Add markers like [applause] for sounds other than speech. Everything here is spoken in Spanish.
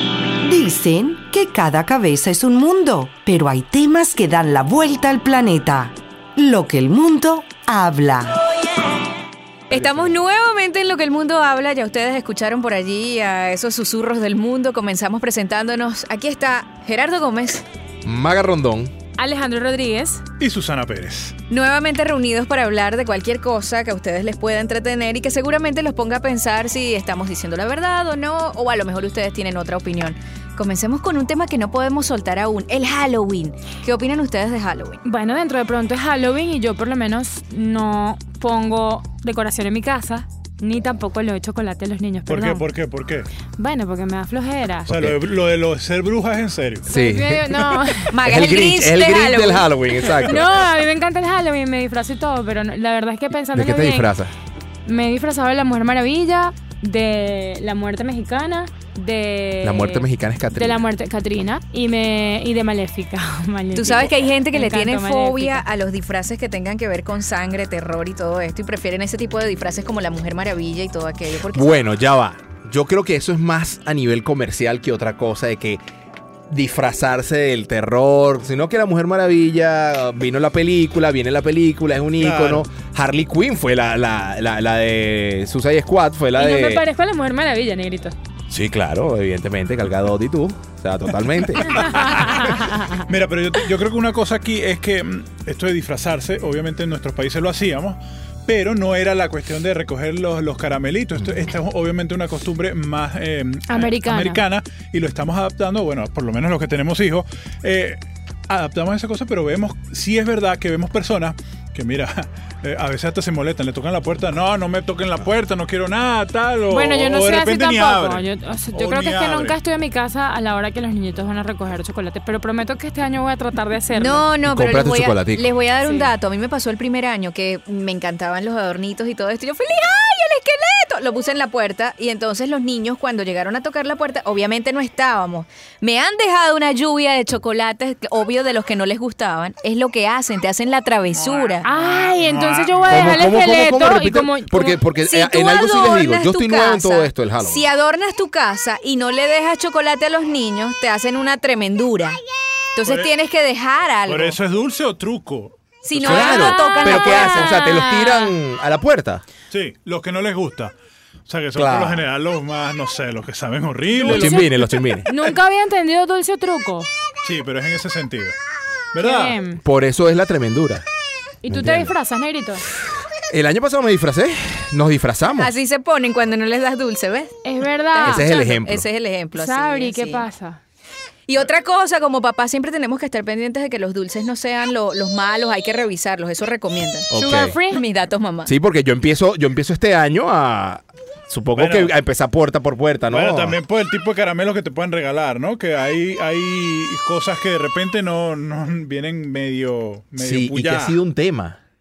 Dicen que cada cabeza es un mundo, pero hay temas que dan la vuelta al planeta. Lo que el mundo habla. Estamos nuevamente en lo que el mundo habla, ya ustedes escucharon por allí a esos susurros del mundo, comenzamos presentándonos. Aquí está Gerardo Gómez, Maga Rondón. Alejandro Rodríguez. y Susana Pérez. nuevamente reunidos para hablar de cualquier cosa que a ustedes les pueda entretener y que seguramente los ponga a pensar si estamos diciendo la verdad o no, o a lo mejor ustedes tienen otra opinión. Comencemos con un tema que no podemos soltar aún, el Halloween. ¿Qué opinan ustedes de Halloween? Bueno, dentro de pronto es Halloween y yo por lo menos no pongo decoración en mi casa, ni tampoco le doy chocolate a los niños. ¿Por qué? perdón. ¿Por qué? ¿Por qué? Bueno, porque me da flojera. O sea, lo de, lo de lo de ser brujas es en serio. Sí. No, [laughs] Maga, es es el Grinch del Halloween, exacto. no, a mí me encanta el Halloween, me disfrazo y todo, pero no- la verdad es que pensando ¿De qué te disfrazas? me he disfrazado de la Mujer Maravilla, de la muerte mexicana, de... La muerte mexicana es Catrina. Eh, De la muerte, Catrina, y, me, y de Maléfica. [laughs] Tú sabes que hay gente que Me le tiene encanta fobia Maléfica. a los disfraces que tengan que ver con sangre, terror y todo esto y prefieren ese tipo de disfraces como la Mujer Maravilla y todo aquello. Porque Bueno, ya va. Yo creo que eso es más a nivel comercial que otra cosa de que disfrazarse del terror, sino que la Mujer Maravilla vino la película, viene la película, es un Claro. ícono. Harley Quinn fue la, la, la, la de Suicide Squad, fue la Y de... no me parezco a la Mujer Maravilla, negrito. Sí, claro, evidentemente, Calgadot y tú. O sea, [laughs] totalmente. Mira, pero yo, yo creo que una cosa aquí es que mm, esto de disfrazarse, obviamente en nuestros países lo hacíamos, pero no era la cuestión de recoger los, los caramelitos. Esto, esta es obviamente una costumbre más eh, Americana. americana y lo estamos adaptando, bueno, por lo menos los que tenemos hijos, eh, adaptamos esa cosa, pero vemos, sí es verdad que vemos personas que mira, [laughs] eh, a veces hasta se molestan, le tocan la puerta, no, no me toquen la puerta, no quiero nada, tal, o, Bueno, yo no o de sé así repente ni tampoco. abre. Yo, o sea, yo O creo ni que es que abre. nunca estoy en mi casa a la hora que los niñitos van a recoger chocolate, pero prometo que este año voy a tratar de hacerlo. No, no, pero Compra les tu voy, a, chocolatico. les voy a dar un Sí. dato. A mí me pasó el primer año que me encantaban los adornitos y todo esto. Y yo feliz, ¡ay, el esqueleto! Lo puse en la puerta y entonces los niños cuando llegaron a tocar la puerta, obviamente no estábamos. Me han dejado una lluvia de chocolates, obvio de los que no les gustaban. Es lo que hacen, te hacen la Ah, travesura. Ay, entonces yo voy a dejar el Ah. ¿Cómo, cómo, esqueleto cómo, cómo? y Repite, como. porque como- porque Si eh, tú en algo sí les digo, adornas yo tu estoy nuevo en casa, todo esto, el Halloween. Si adornas tu casa y no le dejas chocolate a los niños, te hacen una Oh tremendura. Entonces Por e- tienes que dejar algo. ¿Por eso es dulce o truco? si no, claro, ellos no tocan pero la ¿qué puerta. hacen? O sea, te los tiran a la puerta. Sí, los que no les gusta. O sea, que son Claro. por lo general los más, no sé, los que saben Los horrible. los- chimbines, los chimbines. [laughs] Nunca había entendido dulce o truco. Sí, pero es en ese sentido. ¿Verdad? Bien. Por eso es la tremendura. ¿Y tú Entiendo. te disfrazas, negrito? El año pasado me disfracé, nos disfrazamos. Así se ponen cuando no les das dulce, ¿ves? Es verdad. Ese es el ejemplo. Ese es el ejemplo. así, Sabri, ¿qué así. pasa? Y otra cosa, como papá siempre tenemos que estar pendientes de que los dulces no sean lo- los malos, hay que revisarlos, eso recomiendan. Ok. Sugar free. Mis datos, mamá. Sí, porque yo empiezo, yo empiezo este año a supongo Bueno. que a empezar puerta por puerta, Ah, ¿no? Bueno, también por el tipo de caramelos que te pueden regalar, ¿no? Que hay, hay cosas que de repente no, no vienen medio, medio Sí, y que puyadas. ha sido un tema.